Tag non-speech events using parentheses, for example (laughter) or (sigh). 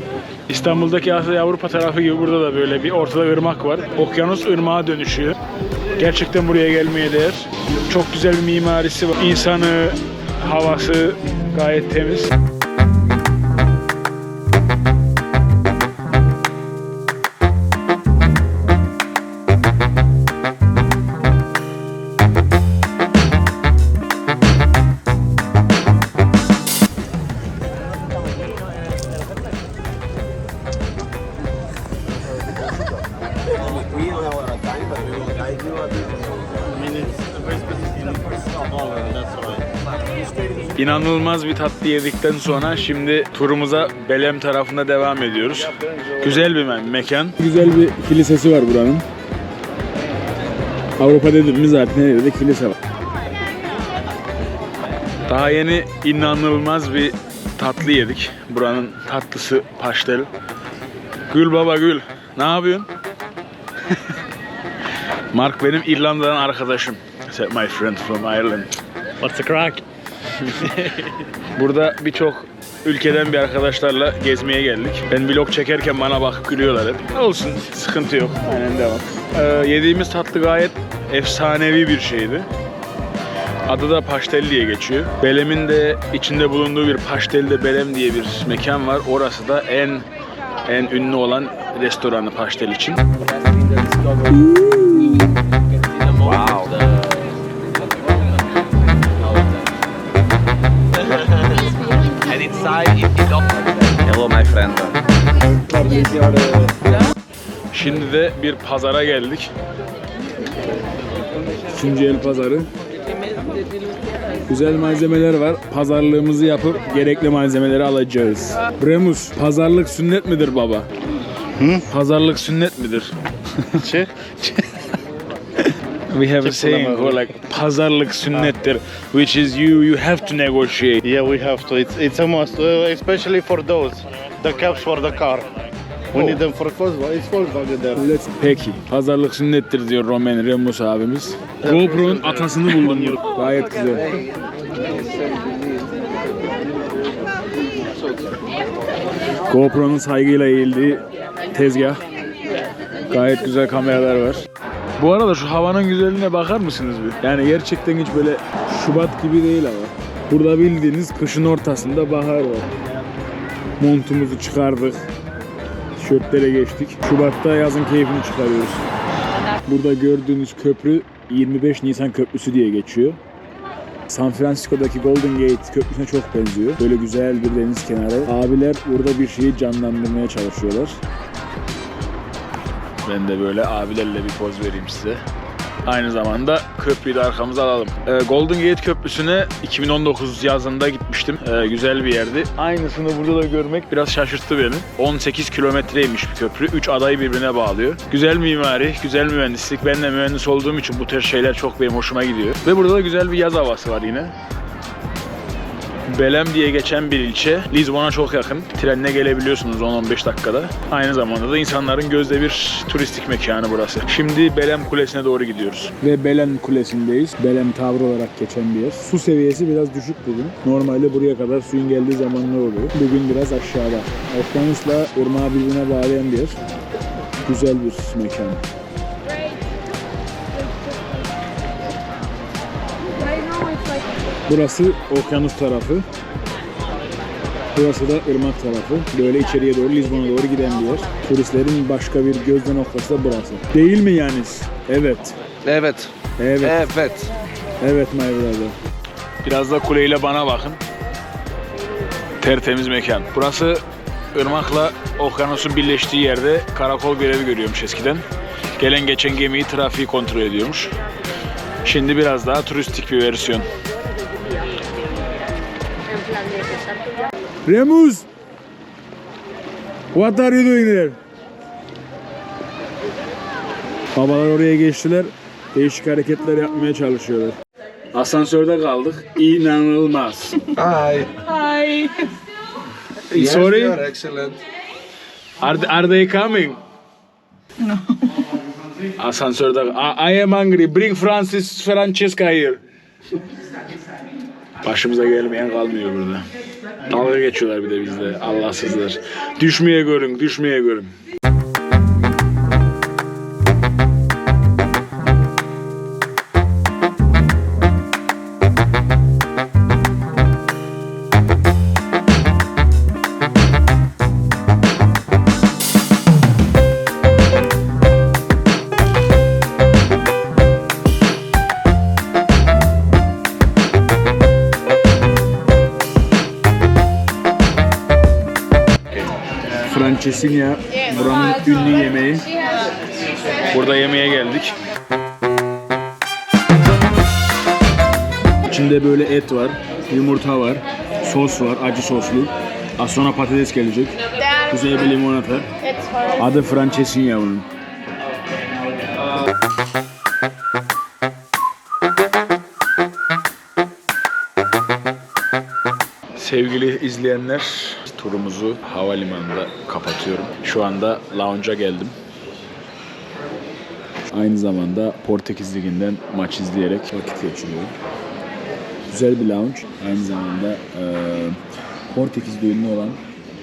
İstanbul'daki Asya Avrupa tarafı gibi burada da böyle bir ortada ırmak var. Okyanus ırmağa dönüşüyor. Gerçekten buraya gelmeye değer. Çok güzel bir mimarisi var. İnsanı, havası gayet temiz. İnanılmaz bir tatlı yedikten sonra şimdi turumuza Belem tarafında devam ediyoruz. Güzel bir me- mekan. Güzel bir kilisesi var buranın. Avrupa dediğimiz zaten her yerde kilise var. Daha yeni inanılmaz bir tatlı yedik. Buranın tatlısı paştel. Gül baba gül. Ne yapıyorsun? (laughs) Mark benim İrlanda'dan arkadaşım. My friend from Ireland. What's the crack? (laughs) Burada birçok ülkeden bir arkadaşlarla gezmeye geldik. Ben vlog çekerken bana bakıp gülüyorlar hep. Olsun, sıkıntı yok. Aynen devam. Ee, yediğimiz tatlı gayet efsanevi bir şeydi. Adı da Paştel diye geçiyor. Belem'in de içinde bulunduğu bir Paştel'de Belem diye bir mekan var. Orası da en en ünlü olan restoranı Paştel için. Friend. Şimdi de bir pazara geldik. Üçüncü el pazarı. Güzel malzemeler var. Pazarlığımızı yapıp gerekli malzemeleri alacağız. Bremus, pazarlık sünnet midir baba? Pazarlık sünnet midir? (laughs) We have a saying called like pazarlık sünnettir, which is you you have to negotiate. Yeah, we have to. It's it's a must, uh, especially for those the caps for the car. We need them for Volkswagen. It's Volkswagen there. Peki. Pazarlık sünnettir diyor Roman Remus abimiz. GoPro'nun atasını buldum. Gayet güzel. GoPro'nun saygıyla eğildiği tezgah. Gayet güzel kameralar var. Bu arada şu havanın güzelliğine bakar mısınız bir? Yani gerçekten hiç böyle Şubat gibi değil ama. Burada bildiğiniz kışın ortasında bahar var. Montumuzu çıkardık. Tişörtlere geçtik. Şubat'ta yazın keyfini çıkarıyoruz. Burada gördüğünüz köprü 25 Nisan Köprüsü diye geçiyor. San Francisco'daki Golden Gate Köprüsü'ne çok benziyor. Böyle güzel bir deniz kenarı. Abiler burada bir şeyi canlandırmaya çalışıyorlar. Ben de böyle abilerle bir poz vereyim size. Aynı zamanda köprüyü de arkamıza alalım. Ee, Golden Gate Köprüsü'ne 2019 yazında gitmiştim. Ee, güzel bir yerdi. Aynısını burada da görmek biraz şaşırttı beni. 18 kilometreymiş bir köprü. 3 adayı birbirine bağlıyor. Güzel mimari, güzel mühendislik. Ben de mühendis olduğum için bu tür şeyler çok benim hoşuma gidiyor. Ve burada da güzel bir yaz havası var yine. Belem diye geçen bir ilçe. Lizbon'a çok yakın. Trenle gelebiliyorsunuz 10-15 dakikada. Aynı zamanda da insanların gözde bir turistik mekanı burası. Şimdi Belem Kulesi'ne doğru gidiyoruz. Ve Belem Kulesi'ndeyiz. Belem Tavır olarak geçen bir yer. Su seviyesi biraz düşük bugün. Normalde buraya kadar suyun geldiği zamanlar oluyor. Bugün biraz aşağıda. Okyanusla ırmağı birbirine bağlayan bir yer. Güzel bir mekan. Burası okyanus tarafı. Burası da ırmak tarafı. Böyle içeriye doğru Lizbon'a doğru giden bir yer. Turistlerin başka bir gözde noktası da burası. Değil mi Yanis? Evet. Evet. Evet. Evet. Evet my brother. Biraz da kuleyle bana bakın. Tertemiz mekan. Burası ırmakla okyanusun birleştiği yerde karakol görevi görüyormuş eskiden. Gelen geçen gemiyi trafiği kontrol ediyormuş. Şimdi biraz daha turistik bir versiyon. Remus! What are you doing there? Babalar oraya geçtiler. Değişik hareketler yapmaya çalışıyorlar. Asansörde kaldık. İnanılmaz. Hi. Sorry. excellent. Are, are they coming? No. Asansörde. I, I am hungry. Bring Francis Francesca here. Başımıza gelmeyen kalmıyor burada. Dalga geçiyorlar bir de bizde. Allahsızlar. Düşmeye görün, düşmeye görün. Francesinha buranın ünlü yemeği. Burada yemeğe geldik. İçinde böyle et var. yumurta var, sos var, acı soslu. Az sonra patates gelecek. Güzel bir limonata. Adı Francesina bunun. Sevgili izleyenler, turumuzu havalimanında kapatıyorum. Şu anda lounge'a geldim. Aynı zamanda Portekiz Ligi'nden maç izleyerek vakit geçiriyorum. Güzel bir lounge. Aynı zamanda eee Portekiz'de ünlü olan